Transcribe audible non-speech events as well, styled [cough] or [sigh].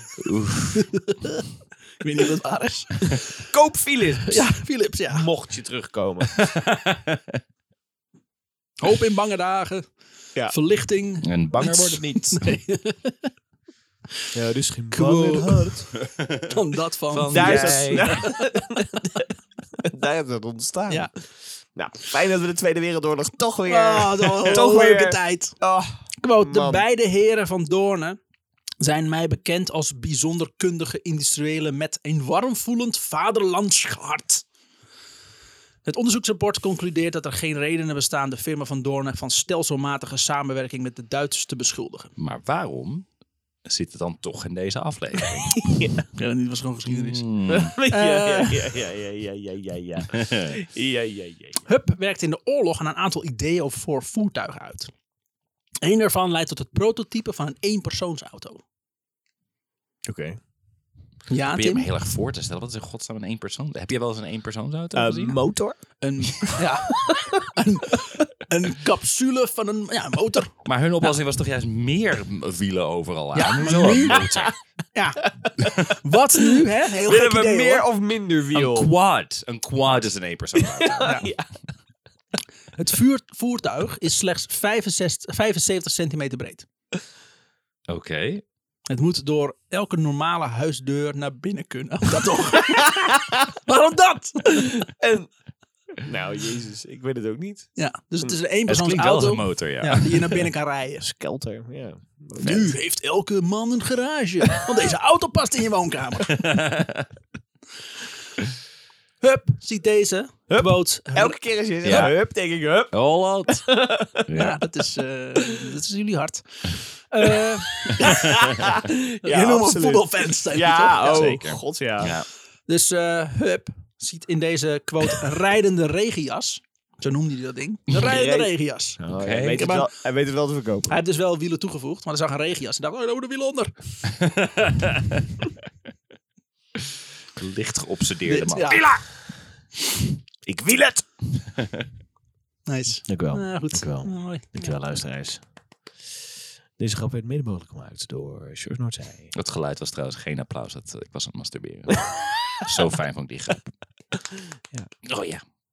Ik weet niet wat het waar is. [laughs] Koop [laughs] Philips. Ja, Philips, ja. Mocht je terugkomen. Hoop in bange dagen. Ja. Verlichting. En banger wordt het niet. [laughs] Nee, [laughs] Ja, dus geen Gewoon. bang in het hart. dan dat van. Daar is jij. het. Ja. [laughs] Daar is het ontstaan. Ja. Nou, fijn dat we de Tweede Wereldoorlog toch weer... Ah, toch een Toch leuke weer. tijd. [laughs] Oh, Quote, de Man. beide heren van Doornen zijn mij bekend als bijzonder kundige industriëlen met een warmvoelend vaderlandsgehart. Het onderzoeksrapport concludeert dat er geen redenen bestaan de firma van Doornen van stelselmatige samenwerking met de Duitsers te beschuldigen. Maar waarom zit het dan toch in deze aflevering? Ja, dit was gewoon geschiedenis. Hmm. Eh. ja, ja, ja, ja, ja, ja, ja, ja. [laughs] Ja, ja, ja, ja. Hup werkte in de oorlog aan een aantal ideeën of voor voertuigen uit. Eén daarvan leidt tot het prototype van een eenpersoonsauto. Oké. Ja, Probeer me Tim? heel erg voor te stellen. Wat is in godsnaam een één persoon? Heb jij wel eens een één persoonsauto Eh, gezien? motor? Een, ja, een, een capsule van een ja, een motor. Maar hun oplossing was toch juist meer m- wielen overal aan? Ja, Hoezo een motor? Ja. Wat nu, hè? Heel gek idee, hoor. of minder Een quad. Een quad is een één persoonsauto. Het vuur- voertuig is slechts 65, 75 centimeter breed. Oké. Het moet door elke normale huisdeur naar binnen kunnen. Oh, Dat toch? [laughs] Waarom dat? En... Nou, jezus, ik weet het ook niet. Ja, dus het is een Het klinkt wel als eenpersoonsauto een motor, ja. ja, die je naar binnen kan [laughs] rijden. Skelter, ja. Nu heeft elke man een garage. Want deze auto past in je [laughs] woonkamer. Hup, ziet deze. Hup. Boot. Elke keer als je zegt, Ja. hup, denk ik, hup. Holland. Ja, dat is, eh, dat is jullie hart. Eh [laughs] Ja, je noemt me absoluut. voetbalfans, zei je toch? Ja, oh, zeker. god ja. Ja. Dus eh, Hup ziet in deze quote een rijdende regenjas. Zo noemde hij dat ding. Een rijdende Re- regenjas. Oh, Oké. hij, weet het Maar- wel, hij weet het wel te verkopen. Hij heeft dus wel wielen toegevoegd, maar er zag een regenjas. En dacht, oh, daar moeten wielen onder. Licht geobsedeerde Dit, man. ja. Ik wil het! Nice. Dank u wel. Eh, goed. Oh, Dank u wel. Eh, mooi. Dankjewel, luisteraars. Deze grap werd mede mogelijk gemaakt door George Noordzij. Dat geluid was trouwens geen applaus. Dat, eh, ik was aan het [laughs] masturberen. Zo fijn vond ik die grap. Oh ja.